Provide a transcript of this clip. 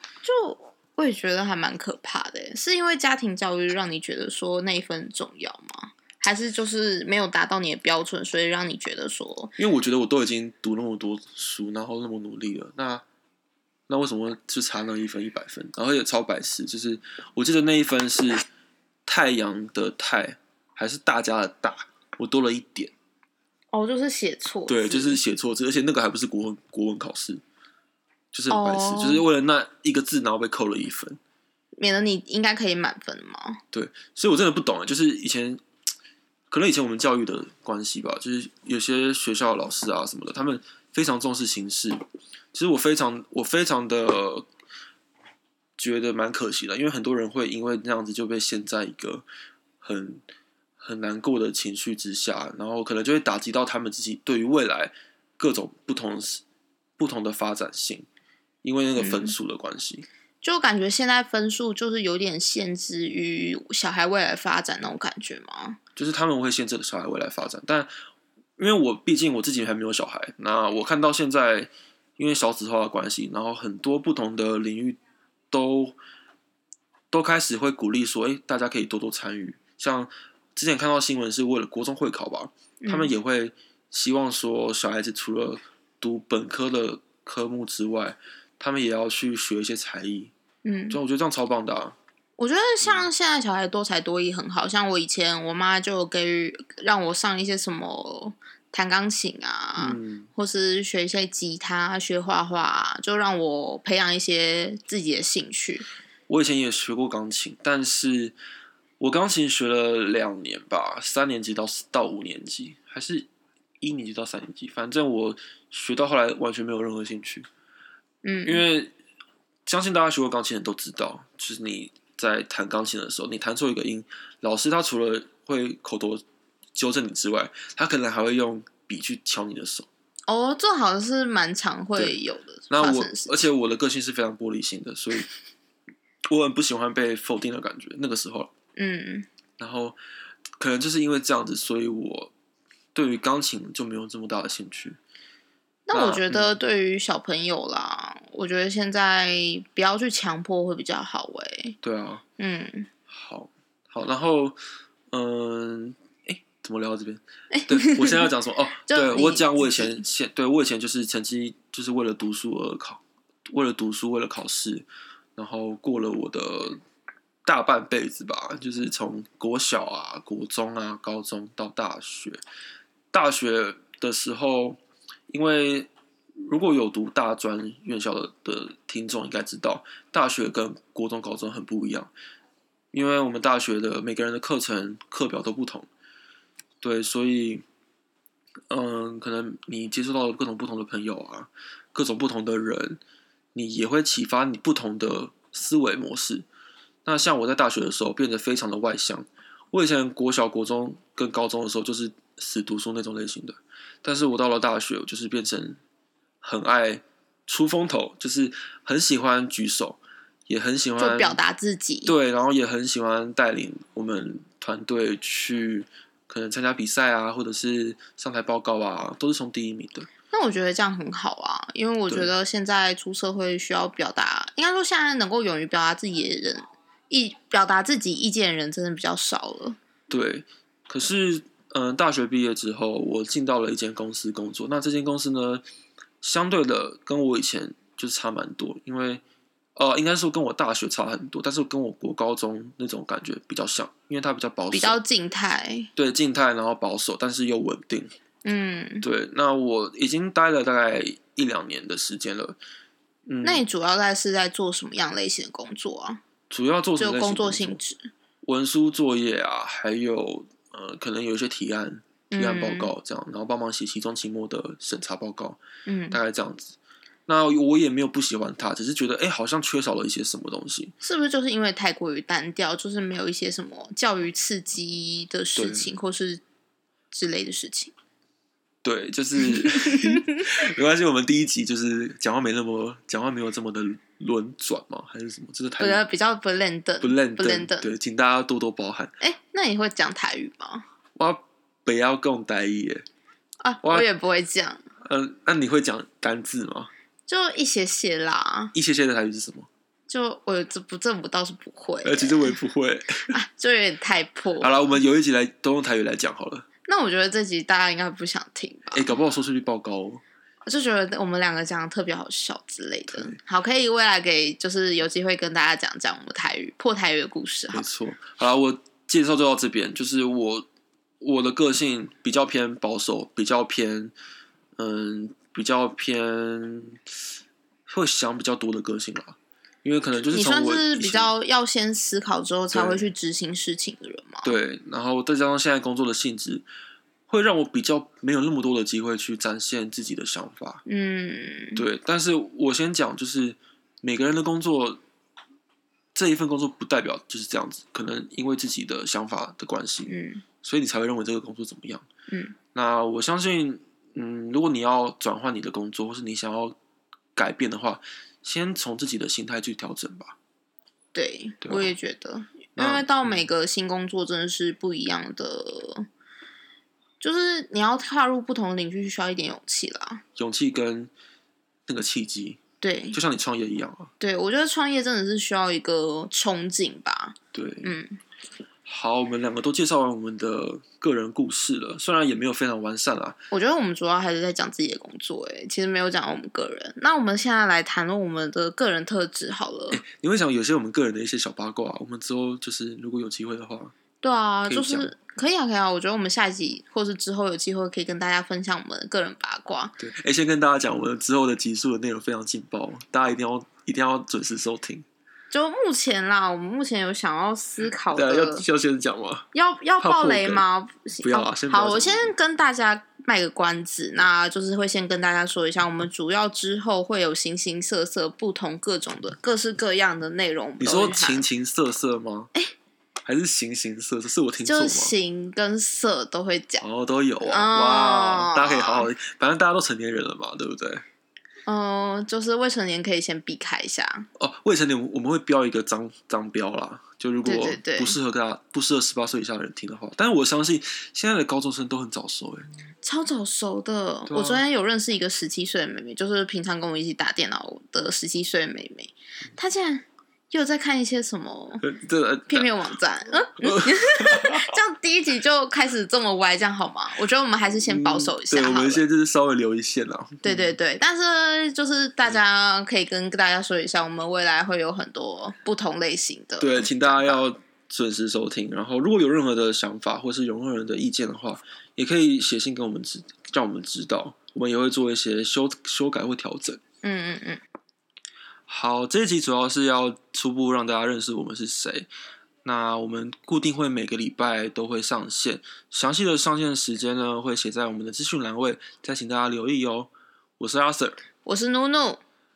就我也觉得还蛮可怕的耶，是因为家庭教育让你觉得说那一份很重要吗？还是就是没有达到你的标准，所以让你觉得说因为我觉得我都已经读那么多书，然后那么努力了，那那为什么就差那一分一百分？然后也超白痴，就是我记得那一分是太阳的太还是大家的大，我多了一点，哦，就是写错字，对，就是写错字，而且那个还不是国文国文考试，就是很白痴哦就是为了那一个字，然后被扣了一分。免得你应该可以满分嘛。对，所以我真的不懂啊，就是以前可能以前我们教育的关系吧，就是有些学校的老师啊什么的，他们非常重视形式。其实我非常我非常的觉得蛮可惜的，因为很多人会因为那样子就被陷在一个很很难过的情绪之下，然后可能就会打击到他们自己对于未来各种不同不同的发展性，因为那个分数的关系。就感觉现在分数就是有点限制于小孩未来发展那种感觉吗？就是他们会限制小孩未来发展，但因为我毕竟我自己还没有小孩，那我看到现在因为少子化的关系，然后很多不同的领域都都开始会鼓励说，哎、大家可以多多参与。像之前看到新闻是为了国中会考吧，他们嗯也会希望说，小孩子除了读本科的科目之外，他们也要去学一些才艺。嗯，就我觉得这样超棒的、啊，我觉得像现在小孩多才多艺很好，像我以前我妈就有给予让我上一些什么弹钢琴啊，嗯，或是学一些吉他、学画画啊，就让我培养一些自己的兴趣。我以前也学过钢琴，但是我钢琴学了两年吧，三年级到到五年级，还是一年级到三年级，反正我学到后来完全没有任何兴趣，嗯，因为相信大家学过钢琴的都知道，就是你在弹钢琴的时候，你弹错一个音，老师他除了会口头纠正你之外，他可能还会用笔去敲你的手。哦，这好像是蛮常会有的那发生我的事而且我的个性是非常玻璃心的，所以 我很不喜欢被否定的感觉。那个时候啦。嗯，然后可能就是因为这样子，所以我对于钢琴就没有这么大的兴趣。那我觉那嗯得对于小朋友啦，我觉得现在不要去强迫会比较好诶、对啊，嗯，好，好，然后，嗯，哎，怎么聊到这边？对，我现在要讲什么？哦， 就对你我讲我以自己前现，对我以前就是成绩就是为了读书而考，为了读书，为了考试，然后过了我的大半辈子吧，就是从国小啊、国中啊、高中到大学，大学的时候，因为如果有读大专院校的的听众应该知道，大学跟国中、高中很不一样。因为我们大学的每个人的课程课表都不同，对，所以，嗯，可能你接触到了各种不同的朋友啊，各种不同的人，你也会启发你不同的思维模式。那像我在大学的时候变得非常的外向，我以前国小、国中跟高中的时候就是死读书那种类型的，但是我到了大学，我就是变成很爱出风头，就是很喜欢举手，也很喜欢就表达自己。嗯对，然后也很喜欢带领我们团队去可能参加比赛啊，或者是上台报告啊，都是从第一名的。那我觉得这样很好啊，因为我觉对得现在出社会需要表达，应该说现在能够勇于表达自己的人，意表达自己意见的人真的比较少了。对，可是嗯、呃大学毕业之后，我进到了一间公司工作。那这间公司呢，相对的跟我以前就差蛮多，因为呃，应该说跟我大学差很多，但是跟我国高中那种感觉比较像，因为它比较保守，比较静态，对静态，然后保守，但是又稳定。嗯，对，那我已经待了大概一两年的时间了。嗯，那你主要在是在做什么样类型的工作啊？主要做什么就类型的工作性性质，文书作业啊，还有呃，可能有一些提案、提案报嗯告这样，然后帮忙写期中、期末的审查报告，嗯，大概这样子。那我也没有不喜欢它，只是觉得哎、诶好像缺少了一些什么东西。是不是就是因为太过于单调，就是没有一些什么教育刺激的对事情，或是之类的事情？对，就是 没关系。我们第一集就是讲话没那么讲话没有这么的轮转嘛，还是什么？就是台我觉啊得比较 blend 不认 blend 对，请大家多多包涵。哎，那你会讲台语吗？我不要讲台语耶。啊，我我也不会讲，嗯，那你会讲单字吗？就一些些啦。一些些的台语是什么？就我这不这我倒是不会欸、呃，其实我也不会。啊，就有点太破。好了，我们有一集来都用台语来讲好了。那我觉得这集大家应该不想听吧哎、？搞不好收视率爆高哦。我就觉得我们两个讲的特别好笑之类的对。好，可以未来给就是有机会跟大家讲讲我们台语破台语的故事。好没，错。好了，我介绍就到这边。就是我我的个性比较偏保守，比较偏嗯，比较偏会想比较多的个性啦。因为可能就是你从算我是以比前较要先思考之后才对会去执行事情的人吗？对，然后再加上现在工作的性质，会让我比较没有那么多的机会去展现自己的想法。嗯，对，但是我先讲，就是每个人的工作，这一份工作不代表就是这样子，可能因为自己的想法的关系，嗯，所以你才会认为这个工作怎么样。嗯，那我相信，嗯，如果你要转换你的工作，或是你想要改变的话，先从自己的心态去调整吧。对，对啊我也觉得，因那嗯为到每个新工作真的是不一样的，就是你要踏入不同领域是需要一点勇气啦。勇气跟那个契机，对就，像你创业一样啊。对，我觉得创业真的是需要一个憧憬吧。对，嗯，好，我们两个都介绍完我们的个人故事了，虽然也没有非常完善啊，我觉得我们主要还是在讲自己的工作、欸，其实没有讲我们个人。那我们现在来谈论我们的个人特质好了。你会想有些我们个人的一些小八卦、我们之后就是如果有机会的话，对啊，可以就讲是可以啊，可以啊。我觉得我们下一集或是之后有机会可以跟大家分享我们的个人八卦。对，哎，先跟大家讲，我们之后的集数的内容非常劲爆，大家一定要一定要准时收听。就目前啦，我们目前有想要思考对啊，的，要要先讲嘛，要要怕爆破雷梗吗？行不要哦啊先不要好，我讲先跟大家卖个关子，那就是会先跟大家说一下，我们主要之后会有形形色色、不同各种的、各式各样的内容。你说形形色色吗？还是形形色色？是我听错就吗？形跟色都会讲，哦，都有啊！哦哇，大家可以好好，反正大家都成年人了嘛，对不对？嗯、就是未成年可以先避开一下。哦，未成年我们会标一个脏脏标啦，就如果对对对不适合跟他不适合十八岁以下的人听的话，但是我相信现在的高中生都很早熟哎、超早熟的，对啊我昨天有认识一个十七岁的妹妹，就是平常跟我一起打电脑的十七岁的妹妹，嗯她竟然又在看一些什么呃这呃片面网站， 嗯， 嗯这样第一集就开始这么歪，这样好吗？我觉得我们还是先保守一下嗯对，我好了们。先就是稍微留一线啦。对对对，但是就是大家可以跟大家说一下，我们未来会有很多不同类型的。对，请大家要准时收听。然后，如果有任何的想法或是有任何人的意见的话，也可以写信跟我们知，让我们知道，我们也会做一些修修改或调整。嗯嗯嗯，好，这一集主要是要初步让大家认识我们是谁。那我们固定会每个礼拜都会上线，详细的上线时间呢会写在我们的资讯栏位，再请大家留意哦。我是阿 Sir，我是努努，